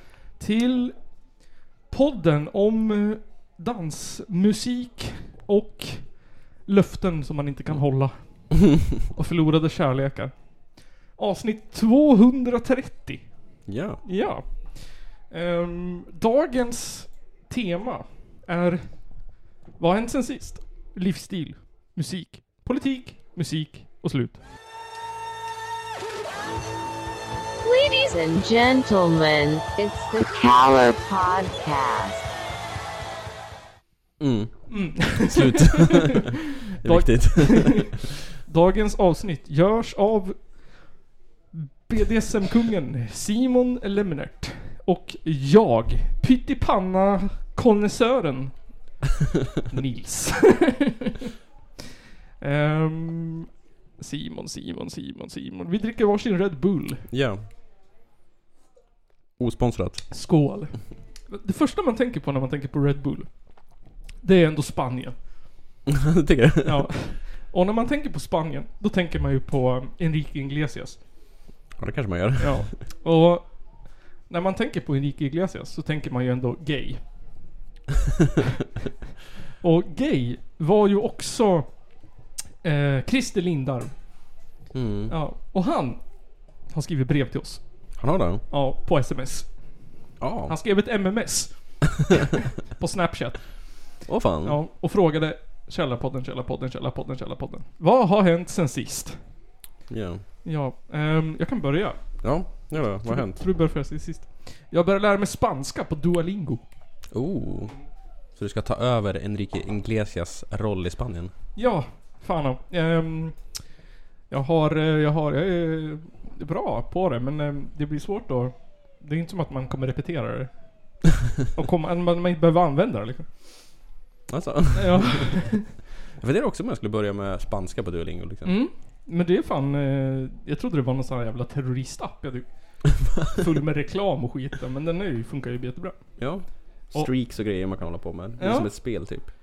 till podden om eh, dansmusik och löften som man inte kan hålla. Och förlorade kärlekar. Avsnitt 230. Ja. Ja. Ehm, dagens tema är Vad har hänt sen sist? Livsstil, musik, politik, musik och slut. Ladies and gentlemen, it's the Caller Podcast. Mm. Mm. Slut. det är Dag- viktigt. Dagens avsnitt görs av BDSM-kungen Simon Lemnert och jag, pyttipanna konnässören Nils. Ehm, Simon, Simon, Simon, Simon. Vi dricker varsin Red Bull. Ja. Osponsrat. Skål. Det första man tänker på när man tänker på Red Bull, det är ändå Spanien. det tycker jag. Ja. Och när man tänker på Spanien, då tänker man ju på ehm, Enrique Iglesias. Ja, det kanske man gör. Ja. Och när man tänker på Enrique Iglesias så tänker man ju ändå gay. Och gay var ju också eh, Christer Lindarw. Mm. Ja. Och han har skrivit brev till oss. Han har det? Ja, på sms. Ja. Han skrev ett MMS. på Snapchat. Åh fan. Ja, och frågade Källarpodden, Källarpodden, Källarpodden, Källarpodden. Vad har hänt sen sist? Ja. Ja, ehm, jag kan börja. Ja, ja då. Vad har hänt? Tror du börjar först eller sist? Jag började lära mig spanska på Duolingo. Oh. Så du ska ta över Enrique Iglesias roll i Spanien? Ja, fan om. Ehm, Jag har, eh, jag har, jag är bra på det men ehm, det blir svårt då. Det är inte som att man kommer repetera det. Och komma, man, man inte behöver använda det liksom. Alltså. Ja. Jag funderar också om jag skulle börja med spanska på Duolingo liksom. Mm. Men det är fan, eh, jag trodde det var någon sån här jävla terroristapp. Jag typ. Full med reklam och skit men den är ju, funkar ju jättebra. Ja. Och- Streaks och grejer man kan hålla på med. Det är Ja. som ett spel typ.